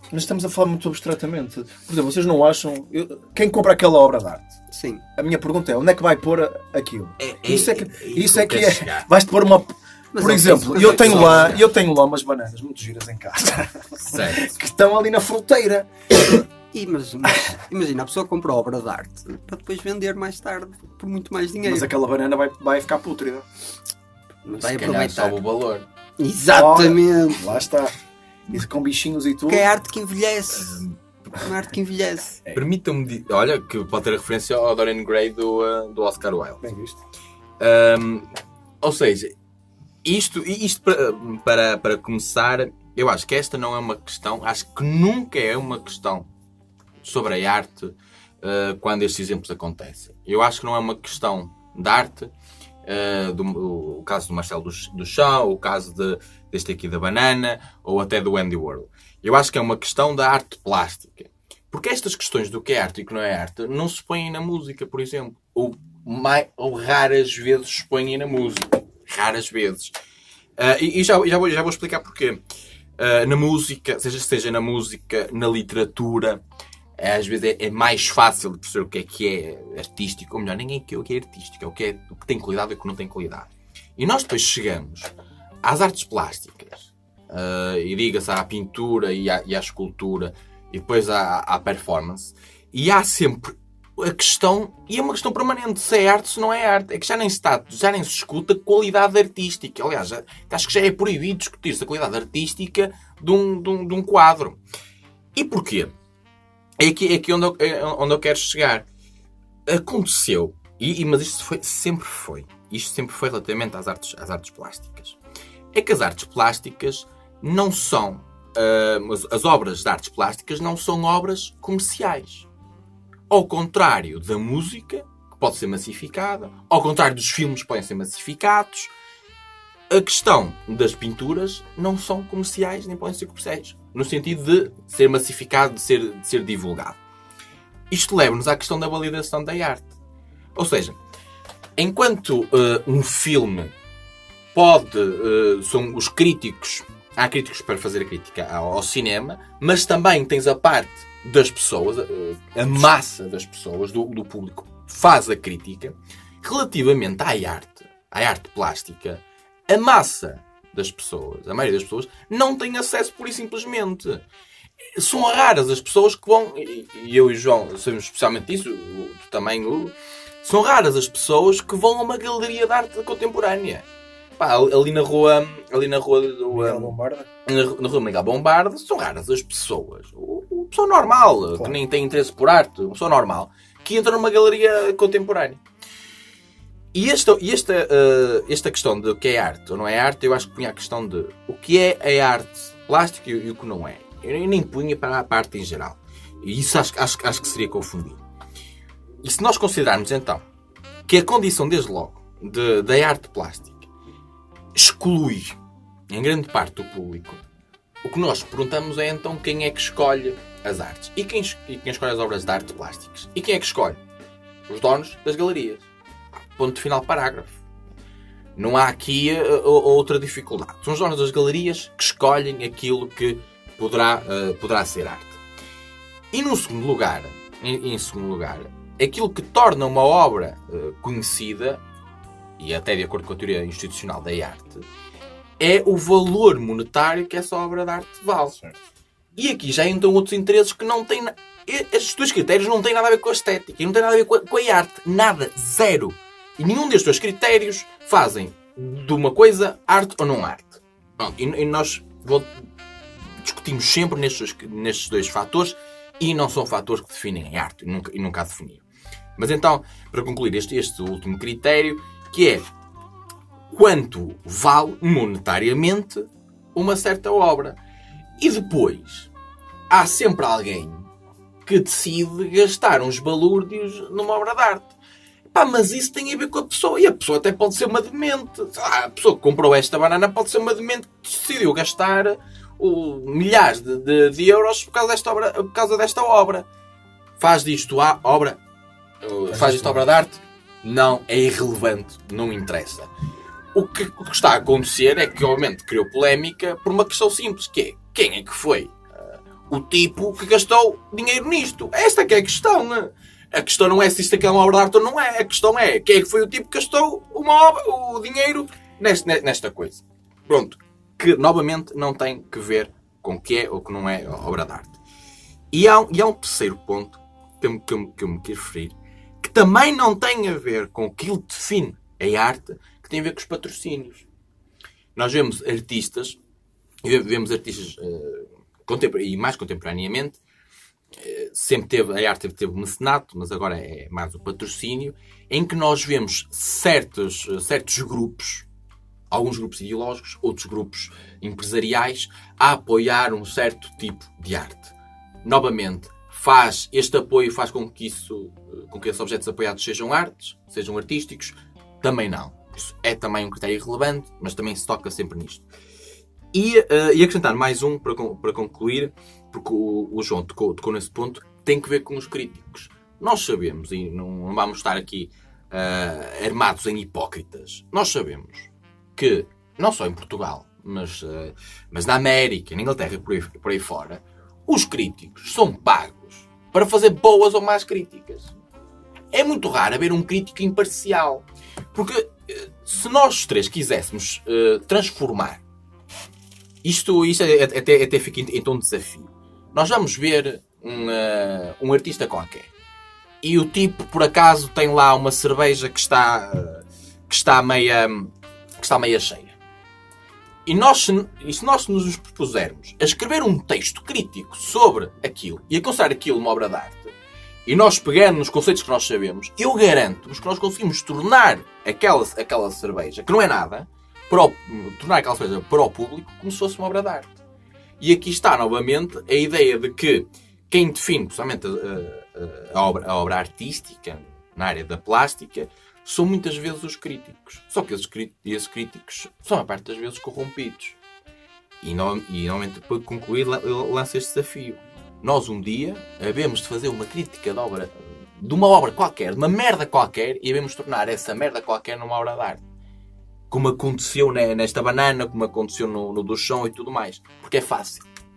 Mas estamos a falar muito abstratamente. Por exemplo, vocês não acham. eu- quem compra aquela obra de arte? Sim. A minha pergunta é: onde é que vai pôr aquilo? Isso é que, aí isso é, que é. Vais-te pôr uma. Mas Por é exemplo, eu mas é tenho, lá, eu tenho lá umas bananas muito giras em casa Certo. que estão ali na fruteira. E, mas, mas imagina, a pessoa compra obra de arte para depois vender mais tarde por muito mais dinheiro. Mas aquela banana vai, vai ficar pútrida. vai Se calhar aproveitar. sobe o valor. Exatamente. Lá está. Isso com bichinhos e tudo. Porque é arte que envelhece. É arte que envelhece. Permitam-me. di- Olha, que pode ter referência ao Dorian Gray do, uh, do Oscar Wilde. Bem visto. Um, ou seja, isto, isto para, para, para começar, eu acho que esta não é uma questão, acho que nunca é uma questão sobre a arte uh, quando estes exemplos acontecem. Eu acho que não é uma questão da arte, uh, do, o, o caso do Marcelo do, do Chão, o caso de, deste aqui da banana, ou até do Andy Warhol. Eu acho que é uma questão da arte plástica. Porque estas questões do que é arte e que não é arte não se põem na música, por exemplo. Ou, mai- ou raras vezes se põem na música. Raras vezes. Ah, e e já, já, vou, já vou explicar porquê. Ah, na música, seja, seja na música, na literatura, às vezes é, é mais fácil de perceber o que é que é artístico, ou melhor, ninguém quer o que é artístico, é o que, é, o que tem qualidade e o que não tem qualidade. E nós depois chegamos às artes plásticas, ah, e diga-se à pintura e à, e à escultura, e depois à, à performance, e há sempre a questão, e é uma questão permanente, se é arte, se não é arte, é que já nem está, já nem se escuta qualidade artística. Aliás, já- acho que já é proibido discutir-se a qualidade artística de um, de um, de um quadro. E porquê? É aqui, é aqui onde, eu, é onde eu quero chegar. Aconteceu, e, e- mas isto foi, sempre foi, isto sempre foi relativamente às artes, às artes plásticas. É que as artes plásticas não são, as, as obras de artes plásticas não são obras comerciais. Ao contrário da música, que pode ser massificada, ao contrário dos filmes que podem ser massificados, a questão das pinturas não são comerciais nem podem ser comerciais. no sentido de ser massificado, de ser, de ser divulgado. Isto leva-nos à questão da validação da arte. Ou seja, enquanto uh, um filme pode. Uh, são os críticos. Há críticos para fazer a crítica ao, ao cinema, mas também tens a parte das pessoas, uh, a massa das pessoas, do, do público, faz a crítica. Relativamente à arte, à arte plástica, a massa das pessoas, a maioria das pessoas, não tem acesso pura e simplesmente. São raras as pessoas que vão, e eu e o João sabemos especialmente disso, tu também, são raras as pessoas que vão a uma galeria de arte contemporânea. Pá, ali na rua, ali na rua do. Miguel Bombarda. Na, na rua Miguel Bombarda, são raras as pessoas. O pessoa normal, claro. que nem tem interesse por arte, uma pessoa normal, que entra numa galeria contemporânea. E esta, e esta, uh, esta questão de o que é arte ou não é arte, eu acho que punha a questão de o que é a arte plástica e, e o que não é. Eu nem punha para a parte em geral. E isso acho, acho, acho que seria confundido. E se nós considerarmos então que a condição, desde logo, de, da arte plástica exclui, em grande parte do público, o que nós perguntamos é então quem é que escolhe as artes. E quem, e quem escolhe as obras de arte plásticas? E quem é que escolhe? Os donos das galerias. Ponto final, parágrafo. Não há aqui uh, outra dificuldade. São os donos das galerias que escolhem aquilo que poderá, uh, poderá ser arte. E no segundo lugar, em, em, segundo lugar, aquilo que torna uma obra uh, conhecida, e até de acordo com a teoria institucional da arte, é o valor monetário que essa obra de arte vale. E aqui já entram outros interesses que não têm. Estes dois critérios não têm nada a ver com a estética e não têm nada a ver com a, com a arte. Nada. Zero. E nenhum destes dois critérios fazem de uma coisa arte ou não arte. Pronto, e, e nós discutimos sempre nestes, nestes dois fatores e não são fatores que definem a arte e nunca, e nunca a definiram. Mas então, para concluir este, este último critério, que é quanto vale monetariamente uma certa obra. E depois, há sempre alguém que decide gastar uns balúrdios numa obra de arte. Pá, mas isso tem a ver com a pessoa. E a pessoa até pode ser uma demente. Ah, a pessoa que comprou esta banana pode ser uma demente que decidiu gastar o, milhares de, de, de, euros por causa, desta obra, por causa desta obra. Faz disto a obra? Faz disto obra de arte? Não, é irrelevante. Não interessa. O que, está a acontecer é que, obviamente, criou polémica por uma questão simples, que é quem é que foi uh, o tipo que gastou dinheiro nisto? Esta que é a questão. Né? A questão não é se isto aqui é uma obra de arte ou não é. A questão é quem é que foi o tipo que gastou uma obra, o dinheiro nesta, nesta coisa. Pronto. Que, novamente, não tem que ver com o que é ou que não é obra de arte. E há, e há um terceiro ponto que eu, que, eu, que eu me quero referir, também não tem a ver com aquilo que define a arte, que tem a ver com os patrocínios. Nós vemos artistas, e vemos artistas uh, e mais contemporaneamente, sempre teve, a arte teve o mecenato, mas agora é mais o patrocínio, em que nós vemos certos, certos grupos, alguns grupos ideológicos, outros grupos empresariais, a apoiar um certo tipo de arte. Novamente, faz este apoio faz com que isso, com que esses objetos apoiados sejam artes, sejam artísticos? Também não. Isso é também um critério relevante, mas também se toca sempre nisto. E, uh, e acrescentar mais um para, para concluir, porque o, o João tocou, tocou, nesse ponto, tem que ver com os críticos. Nós sabemos, e não, vamos estar aqui uh, armados em hipócritas, nós sabemos que, não só em Portugal, mas, uh, mas na América, na Inglaterra e aí, por aí fora, os críticos são pagos para fazer boas ou más críticas. É muito raro haver um crítico imparcial. Porque se nós três quiséssemos uh, transformar isto, isto é, até, até fica então um desafio. Nós vamos ver um, uh, um artista qualquer e o tipo, por acaso, tem lá uma cerveja que está, que está, meia, que está meia cheia. E, nós, e se nós nos propusermos a escrever um texto crítico sobre aquilo e a considerar aquilo uma obra de arte, e nós pegando nos conceitos que nós sabemos, eu garanto-vos que nós conseguimos tornar aquela, aquela cerveja, que não é nada, para o, tornar aquela coisa para o público como se fosse uma obra de arte. E aqui está novamente a ideia de que quem define, principalmente a, a, a, obra, a obra artística na área da plástica, são muitas vezes os críticos. Só que esses, esses críticos são, a parte das vezes, corrompidos. E, no, e normalmente para concluir la- lança este desafio. Nós um dia havemos de fazer uma crítica de obra, de uma obra qualquer, de uma merda qualquer, e havemos de tornar essa merda qualquer numa obra de arte. Como aconteceu ne- nesta banana, como aconteceu no, no do chão e tudo mais. Porque é fácil.